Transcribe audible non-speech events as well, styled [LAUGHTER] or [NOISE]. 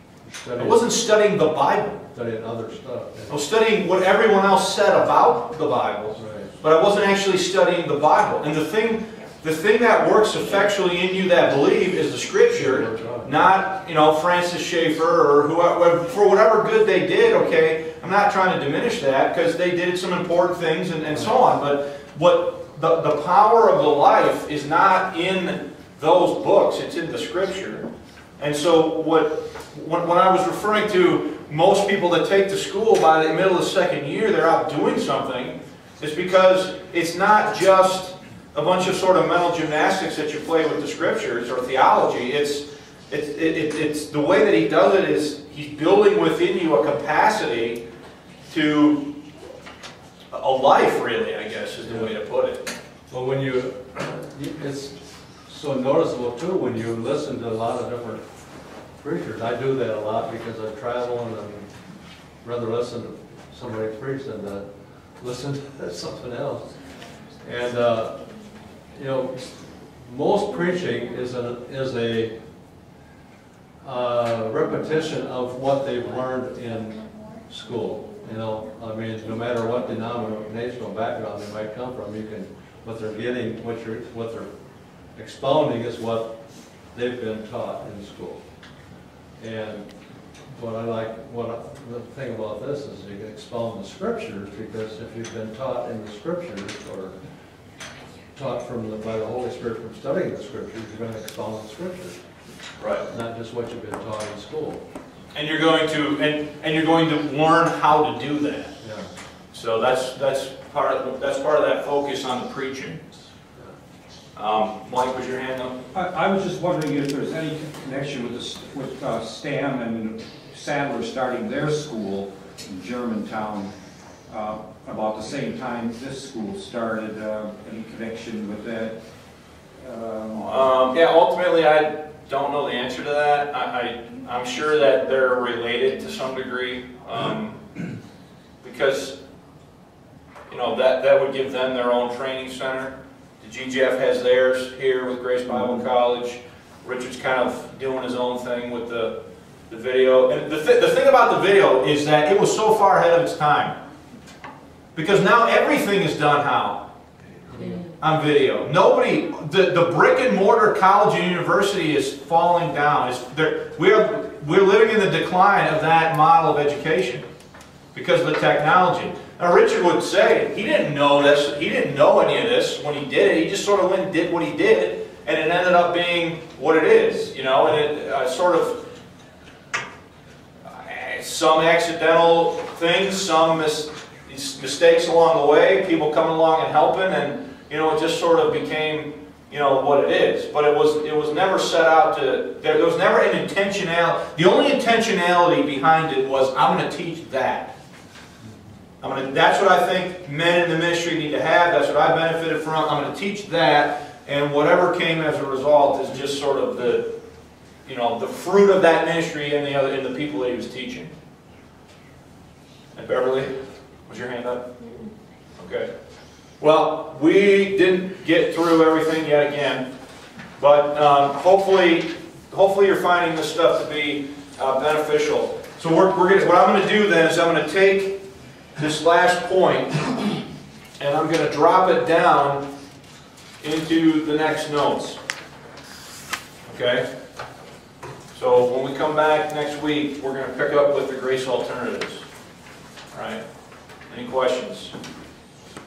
I wasn't studying the Bible. studying other stuff. I was studying what everyone else said about the Bible, Right. But I wasn't actually studying the Bible. And the thing, the thing that works effectually in you that believe is the Scripture, not, you know, Francis Schaeffer or whoever, for whatever good they did, okay? I'm not trying to diminish that, because they did some important things and, and so on, but what, the, the power of the life is not in those books, it's in the Scripture. And so what, when, when I was referring to most people that take to school by the middle of the second year, they're out doing something, it's because it's not just a bunch of sort of mental gymnastics that you play with the scriptures or theology. It's, it's, it, it- it's, the way that he does it is he's building within you a capacity to a life, really, I guess, is the way to put it. Well, when you, it's so noticeable too, when you listen to a lot of different preachers. I do that a lot because I travel and I'd rather listen to somebody preach than to listen [LAUGHS] to something else. And, uh, you know, most preaching is a, is a uh, repetition of what they've learned in school. You know, I mean, no matter what denominational background they might come from, you can, what they're getting, what you're, what they're expounding is what they've been taught in school. And what I like, what, I- the thing about this is you can expound the scriptures, because if you've been taught in the scriptures, or taught from the, by the Holy Spirit from studying the scriptures, you're gonna expound the scriptures, Right. not just what you've been taught in school. And you're going to, and, and you're going to learn how to do that. Yeah. So that's, that's part of, that's part of that focus on the preaching. Um, Mike, was your hand up? I, I was just wondering if there's any connection with this, with uh, Stam and Sadler starting their school in Germantown uh, about the same time this school started, uh, any connection with that? Um, Um, yeah, ultimately, I don't know the answer to that. I, I, I'm sure that they're related to some degree, um, because, you know, that, that would give them their own training center. The GGF has theirs here with Grace Bible College. Richard's kind of doing his own thing with the, the video. And the, thi- the thing about the video is that it was so far ahead of its time. Because now everything is done how? on video. Nobody, the, the brick and mortar college and university is falling down. It's, there- we're, we're living in the decline of that model of education because of the technology. Now, Richard would say, he didn't know this, he didn't know any of this when he did it. He just sort of went and did what he did, and it ended up being what it is, you know, and it uh, sort of, some accidental things, some mis- mistakes along the way, people coming along and helping, and, you know, it just sort of became, you know, what it is. But it was, it was never set out to, there, there was never an intentionality. The only intentionality behind it was, I'm gonna teach that. I'm gonna, that's what I think men in the ministry need to have, that's what I benefited from, I'm gonna teach that, and whatever came as a result is just sort of the, you know, the fruit of that ministry and the other, and the people that he was teaching. And Beverly, was your hand up? Okay. Well, we didn't get through everything yet again, but um, hopefully, hopefully you're finding this stuff to be uh, beneficial. So we're, we're gonna, what I'm gonna do then is I'm gonna take this last point and I'm gonna drop it down into the next notes. Okay? So when we come back next week, we're gonna pick up with the grace alternatives. All right? Any questions?